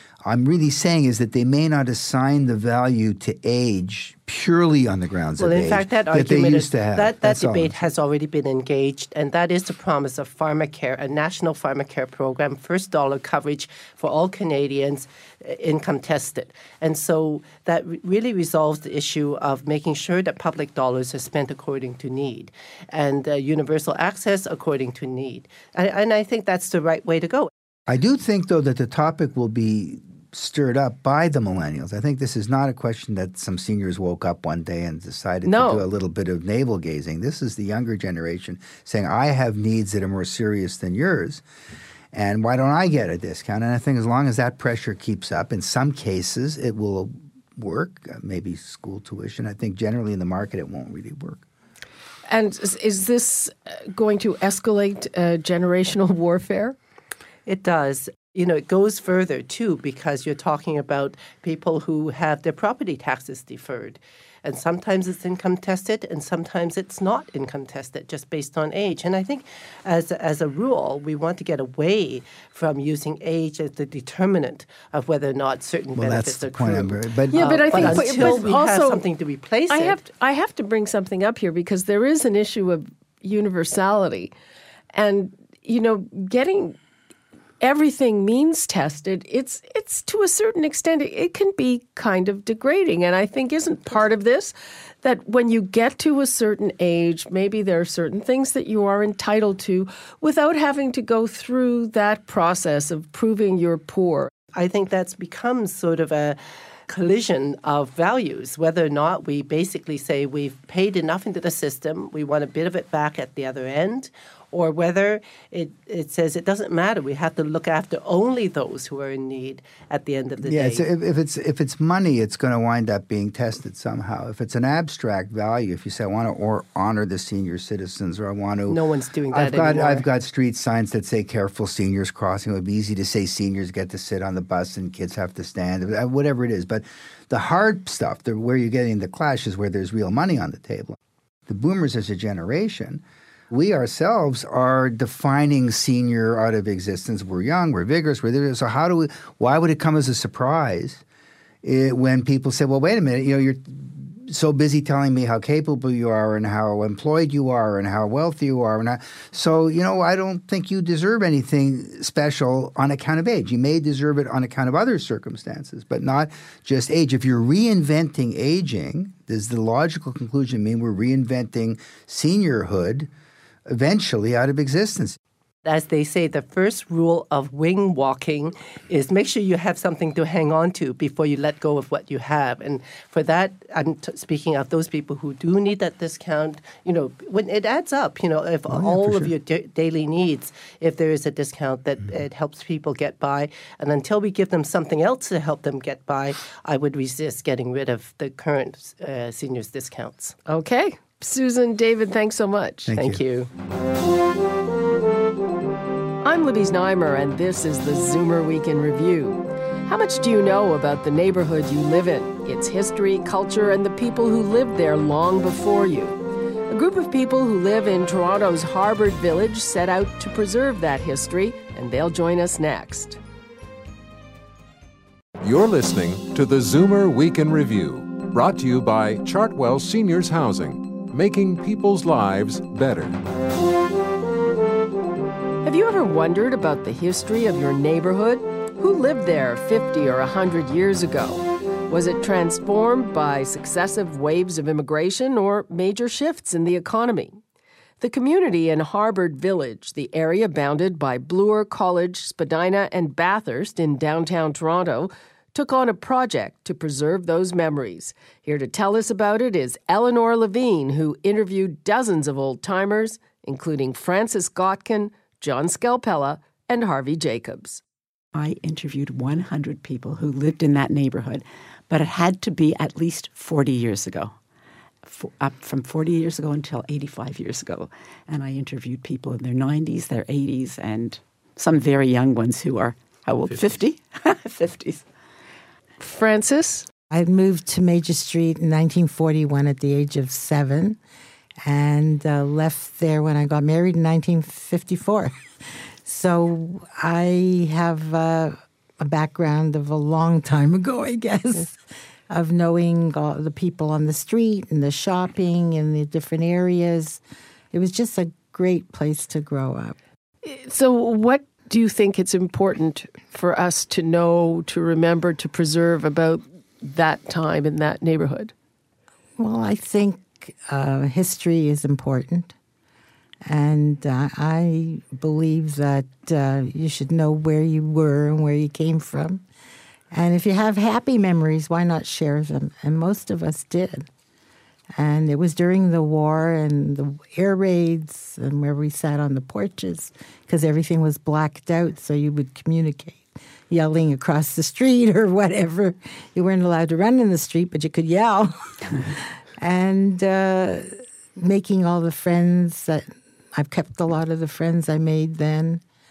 I'm really saying is that they may not assign the value to age purely on the grounds well, of age. Well, in fact, that, that argument is, that, that debate has already been engaged, and that is the promise of pharmacare, a national pharmacare program, first dollar coverage for all Canadians, uh, income tested. And so that really resolves the issue of making sure that public dollars are spent according to need and uh, universal access according to need. And, and I think that's the right way to go. I do think, though, that the topic will be stirred up by the millennials. I think this is not a question that some seniors woke up one day and decided no. to do a little bit of navel gazing. This is the younger generation saying, I have needs that are more serious than yours. And why don't I get a discount? And I think as long as that pressure keeps up, in some cases it will work, uh, maybe school tuition. I think generally in the market it won't really work. And is this uh, going to escalate uh, generational warfare? It does you know, it goes further too because you're talking about people who have their property taxes deferred. And sometimes it's income tested and sometimes it's not income tested just based on age. And I think as, as a rule, we want to get away from using age as the determinant of whether or not certain well, benefits that's are the point accrued. But, yeah, but I think but until but we also, have something to replace I it. Have to, I have to bring something up here because there is an issue of universality. And, you know, getting everything means tested, it's it's to a certain extent it, can be kind of degrading. And I think isn't part of this that when you get to a certain age, maybe there are certain things that you are entitled to without having to go through that process of proving you're poor. I think that's become sort of a collision of values, whether or not we basically say we've paid enough into the system, we want a bit of it back at the other end, or whether it, it says it doesn't matter. We have to look after only those who are in need at the end of the yeah, day. Yeah, if, if, it's if it's money, it's going to wind up being tested somehow. If it's an abstract value, if you say I want to or honor the senior citizens, or I want to, no one's doing that I've got anymore. I've got street signs that say "Careful seniors crossing." It would be easy to say seniors get to sit on the bus and kids have to stand, uh, whatever it is. But the hard stuff, the, where you're getting the clash, is where there's real money on the table. The boomers as a generation we ourselves are defining senior out of existence. We're young, we're vigorous, we're there. So how do we? Why would it come as a surprise it, when people say, "Well, wait a minute, you know, you're so busy telling me how capable you are and how employed you are and how wealthy you are. And I, so, you know, I don't think you deserve anything special on account of age. You may deserve it on account of other circumstances, but not just age. If you're reinventing aging, does the logical conclusion mean we're reinventing seniorhood eventually out of existence? as they say, the first rule of wing walking is make sure you have something to hang on to before you let go of what you have. And for that, I'm t- speaking of those people who do need that discount. You know, when it adds up, you know, if Oh, yeah, all of sure. your da- daily needs, if there is a discount that Mm-hmm. it helps people get by, and until we give them something else to help them get by, I would resist getting rid of the current uh, seniors discounts. Okay. Susan, David, thanks so much. Thank Thank you. I'm Libby Znaimer, and this is the Zoomer Week in Review. How much do you know about the neighborhood you live in, its history, culture, and the people who lived there long before you? A group of people who live in Toronto's Harbord Village set out to preserve that history, and they'll join us next. You're listening to the Zoomer Week in Review, brought to you by Chartwell Seniors Housing, making people's lives better. Have you ever wondered about the history of your neighborhood? Who lived there 50 or 100 years ago? Was it transformed by successive waves of immigration or major shifts in the economy? The community in Harbord Village, the area bounded by Bloor College, Spadina, and Bathurst in downtown Toronto, took on a project to preserve those memories. Here to tell us about it is Eleanor Levine, who interviewed dozens of old timers, including Francis Gotkin, John Skelpella, and Harvey Jacobs. I interviewed 100 people who lived in that neighborhood, but it had to be at least 40 years ago. F- Up from 40 years ago until 85 years ago. And I interviewed people in their 90s, their 80s, and some very young ones who are, how old? 50? 50s. Francis? I moved to Major Street in 1941 at the age of seven and uh, left there when I got married in 1954. so I have uh, a background of a long time ago, I guess, of knowing all the people on the street and the shopping and the different areas. It was just a great place to grow up. So, what do you think it's important for us to know, to remember, to preserve about that time in that neighborhood? Well, I think uh, history is important. And uh, I believe that uh, you should know where you were and where you came from. And if you have happy memories, why not share them? And most of us did. And it was during the war and the air raids and where we sat on the porches because everything was blacked out so you would communicate yelling across the street or whatever. You weren't allowed to run in the street, but you could yell. and uh, making all the friends that I've kept a lot of the friends I made then.